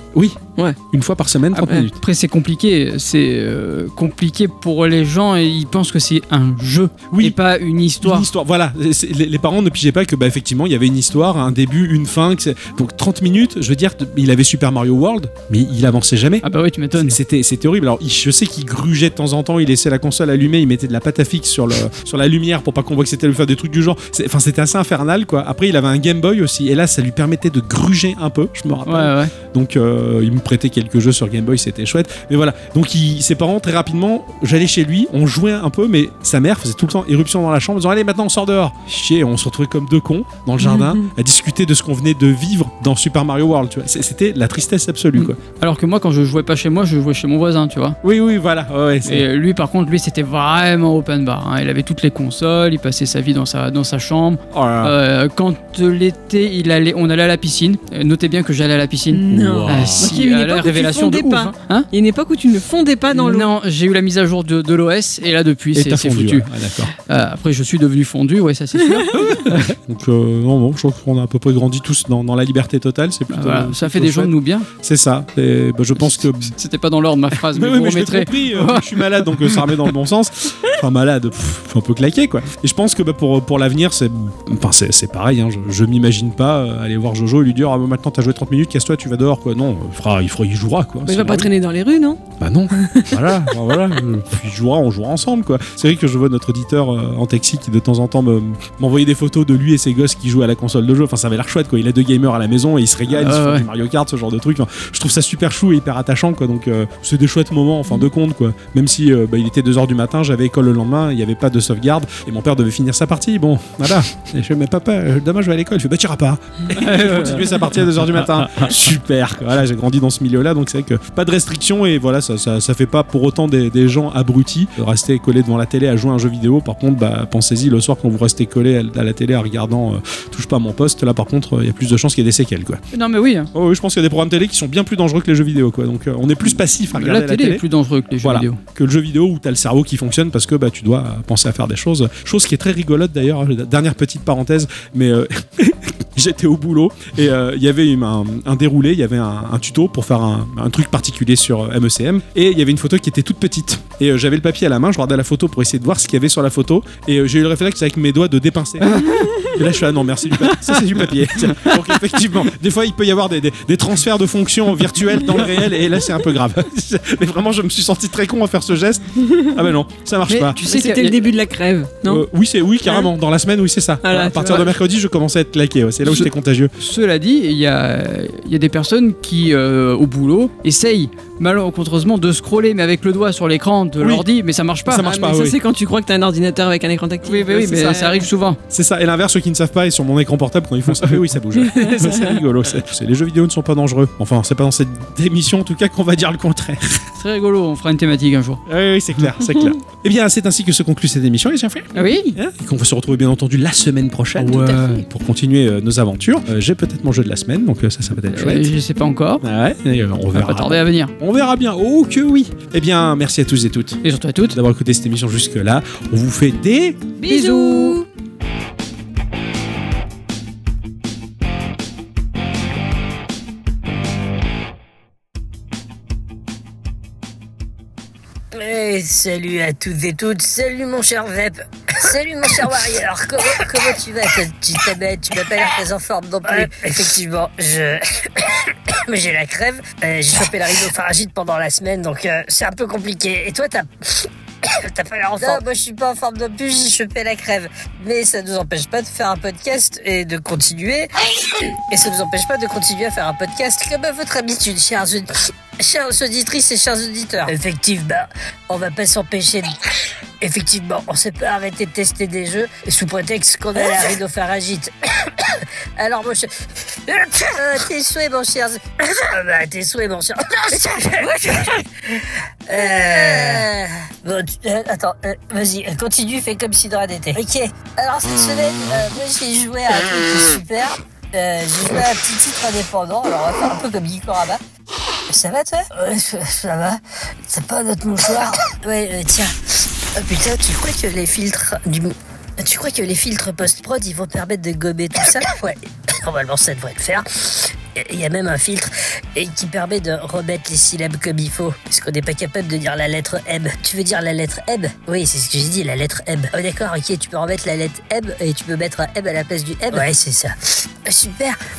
Oui. Ouais. Une fois par semaine, 30 Ah ouais. minutes. ben. après c'est compliqué, c'est euh, compliqué pour les gens et ils pensent que c'est un jeu Oui. et pas une histoire. Une histoire, voilà. C'est- Les, les parents ne pigeaient pas que, bah, effectivement, il y avait une histoire, un début, une fin. que c'est- Donc 30 minutes, je veux dire, il avait Super Mario World, mais il avançait jamais. Ah bah oui, tu m'étonnes. C'était, c'était horrible. Alors, il- je sais qu'il grugeait de temps en temps, il laissait la console allumée, il mettait de la pâte à fixe sur, le, sur la lumière pour pas qu'on voit que c'était lui faire des trucs du genre. C'est- Enfin, c'était assez infernal, quoi. Après, il avait un Game Boy aussi, et là, ça lui permettait de gruger un peu, je me Ouais, rappelle. ouais. Donc, euh, il me prêtait quelques jeux sur Game Boy, c'était chouette. Mais voilà. Donc, il- ses parents, très rapidement, j'allais chez lui, on jouait un peu, mais sa mère faisait tout le temps éruption dans la chambre en disant Allez, maintenant, on sort dehors. Chier, on se retrouvait comme deux cons dans le Mm-hmm. jardin à discuter de ce qu'on venait de vivre dans Super Mario World, tu vois. C'est- C'était la tristesse absolue, Mhm. quoi. Alors que moi, quand je jouais pas chez moi, je jouais chez mon voisin, tu vois. Oui, oui, voilà. Ouais, ouais, c'est- Et euh, lui, par contre, lui, c'était vraiment open bar. hein. Il avait toutes les consoles, il passait sa vie dans sa, dans sa chambre. Oh là là. Euh, quand euh, l'été, il allait, on allait à la piscine. Euh, Notez bien que j'allais à la piscine. Non. Wow. Ah, Moi si, qui ai eu une ah, époque la où tu révélation de fondais ouf, pas. hein. Hein Il y a une époque où tu ne fondais pas dans l'eau. non, j'ai eu la mise à jour de, de l'OS et là depuis Ah, Et c'est t'as c'est fondu, foutu. ouais. Ah, d'accord. Euh, après je suis devenu fondu, ouais ça c'est sûr. Donc, euh, non, non, je crois qu'on a à peu près grandi tous dans, dans la liberté totale. C'est Ah, plutôt. euh, voilà, ça plutôt fait des gens de chouette. nous bien. C'est ça. Et, bah, je pense que. C'était pas dans l'ordre ma phrase, mais, Mais oui, vous mais je l'ai remettrez. compris, euh, je suis malade, donc euh, ça remet dans le bon sens. Enfin, malade, pff, faut un peu claqué, quoi. Et je pense que bah, pour, pour l'avenir, c'est enfin, c'est- c'est pareil. hein. je je m'imagine pas euh, aller voir Jojo et lui dire Ah, maintenant, t'as joué 30 minutes, casse-toi, tu vas dehors, quoi. Non, euh, il, fera, il, fera, il jouera, quoi. Mais il va C'est- pas traîner dans les rues, non Bah non, voilà, bah voilà. euh, Puis jouera, on jouera ensemble quoi. C'est vrai que je vois notre auditeur euh, en taxi qui de temps en temps me- m'envoyait des photos de lui et ses gosses qui jouent à la console de jeu. Enfin, ça avait l'air chouette quoi. Il a deux gamers à la maison et ils se régalent, ils se Ah font ouais. du Mario Kart, ce genre de truc. Enfin, je trouve ça super chou et hyper attachant quoi. Donc euh, c'est des chouettes moments en fin de compte quoi. Même si euh, bah, il était 2h du matin, j'avais école le lendemain, il n'y avait pas de sauvegarde et mon père devait finir sa partie. Bon, voilà. Et je fais, mais papa, euh, demain je vais à l'école. Il fait, bah t'iras pas. Il continuait sa partie à 2h du matin. Super quoi. Voilà, j'ai grandi dans dans ce milieu-là, donc c'est vrai que pas de restrictions et voilà, ça, ça, ça fait pas pour autant des, des gens abrutis de rester collés devant la télé à jouer à un jeu vidéo. Par contre, bah, pensez-y, le soir quand vous restez collés à, à la télé en regardant euh, Touche pas à mon poste, là par contre, euh, il y a plus de chances qu'il y ait des séquelles quoi. Non, mais oui, hein. Oh, oui, je pense qu'il y a des programmes télé qui sont bien plus dangereux que les jeux vidéo quoi, donc euh, on est plus passif à la regarder télé, la télé est plus dangereuse que les jeux Voilà. vidéo. que le jeu vidéo où t'as le cerveau qui fonctionne parce que bah tu dois euh, penser à faire des choses. Chose qui est très rigolote d'ailleurs. hein, Dernière petite parenthèse, mais euh, j'étais au boulot et euh, il y avait une- un, un déroulé, il y avait un, un tuto pour faire un, un truc particulier sur euh, MECM et il y avait une photo qui était toute petite et euh, j'avais le papier à la main, je regardais la photo pour essayer de voir ce qu'il y avait sur la photo et euh, j'ai eu le réflexe avec mes doigts de dépincer. Et là, je suis ah non, merci du papier. Ça, c'est du papier. Donc, effectivement, des fois, il peut y avoir des, des- des transferts de fonctions virtuelles dans le réel, et là, c'est un peu grave. Mais vraiment, je me suis senti très con à faire ce geste. Ah ben non, ça marche Mais pas. tu Mais sais C'était que le début de la crève, non Euh, oui, c'est oui, carrément. Dans la semaine, oui, c'est ça. Ah Voilà, à tu partir vois. de mercredi, je commençais à être claqué. ouais. C'est là où Je- j'étais contagieux. Cela dit, il y a, il y a des personnes qui, euh, au boulot, essayent malencontreusement de scroller, mais avec le doigt sur l'écran de Oui. l'ordi, mais ça marche pas. Ça marche Ah, pas, mais ça, oui. c'est quand tu crois que t'as un ordinateur avec un écran tactile. Oui, oui, oui, c'est mais ça, arrive souvent. C'est ça. Et l'inverse, ceux qui ne savent pas, ils sur mon écran portable quand ils font ça. Oui, oui, ça bouge. ça, c'est rigolo. C'est- c'est- les jeux vidéo ne sont pas dangereux. Enfin, c'est pas dans cette émission, en tout cas, qu'on va dire le contraire. C'est très rigolo, on fera une thématique un jour. Oui, oui, c'est clair, c'est clair. Eh bien, c'est ainsi que se conclut cette émission, les enfants. Ah oui Hein, et qu'on va se retrouver bien entendu la semaine prochaine Ouais. Tout à fait. pour continuer euh, nos aventures. Euh, J'ai peut-être mon jeu de la semaine, donc euh, ça, ça va être chouette. Je sais pas encore. Ah ouais, et, euh, on On va pas verra. tarder à venir. On verra bien. Oh que oui. Eh bien, merci à tous et toutes Et surtout à toutes. d'avoir écouté cette émission jusque-là. On vous fait des... Bisous Eh, salut à toutes et toutes, salut mon cher Vep, salut mon cher Warrior, comment, comment tu vas ta petite tablette Tu n'as pas l'air très en forme non plus. effectivement, je... Mais j'ai la crève, Euh, j'ai chopé la rhinopharyngite pendant la semaine, donc euh, c'est un peu compliqué. Et toi, t'as... T'as pas l'air en forme moi je suis pas en forme non plus, j'ai chopé la crève. Mais ça nous empêche pas de faire un podcast et de continuer. Et ça nous empêche pas de continuer à faire un podcast comme à votre habitude, chers aud- chères auditrices et chers auditeurs. Effectivement, on va pas s'empêcher de... Effectivement, on s'est pas arrêté de tester des jeux sous prétexte qu'on a la rhinopharyngite. Alors mon cher... Euh, tes souhaits mon cher... Ah bah, tes souhaits mon cher... Euh... Bon, tu- euh, attends, euh, vas-y, euh, continue, fais comme si de rien n'était. Ok, alors cette semaine, euh, moi j'ai joué à un truc super. Euh, j'ai joué à un petit titre indépendant, alors on va faire un peu comme Gikorama. Ça va toi Ouais, ça, ça va. T'as pas notre mouchoir Ouais, euh, tiens. Oh putain, tu crois que les filtres du... mou- Tu crois que les filtres post-prod, ils vont permettre de gommer tout ça Ouais, normalement ça devrait le faire. Et Il y a même un filtre et qui permet de remettre les syllabes comme il faut. Parce qu'on n'est pas capable de dire la lettre M. Tu veux dire la lettre M Oui, c'est ce que j'ai dit, la lettre M. Oh d'accord, ok, tu peux remettre la lettre M et tu peux mettre un M à la place du M. Ouais, c'est ça. Super.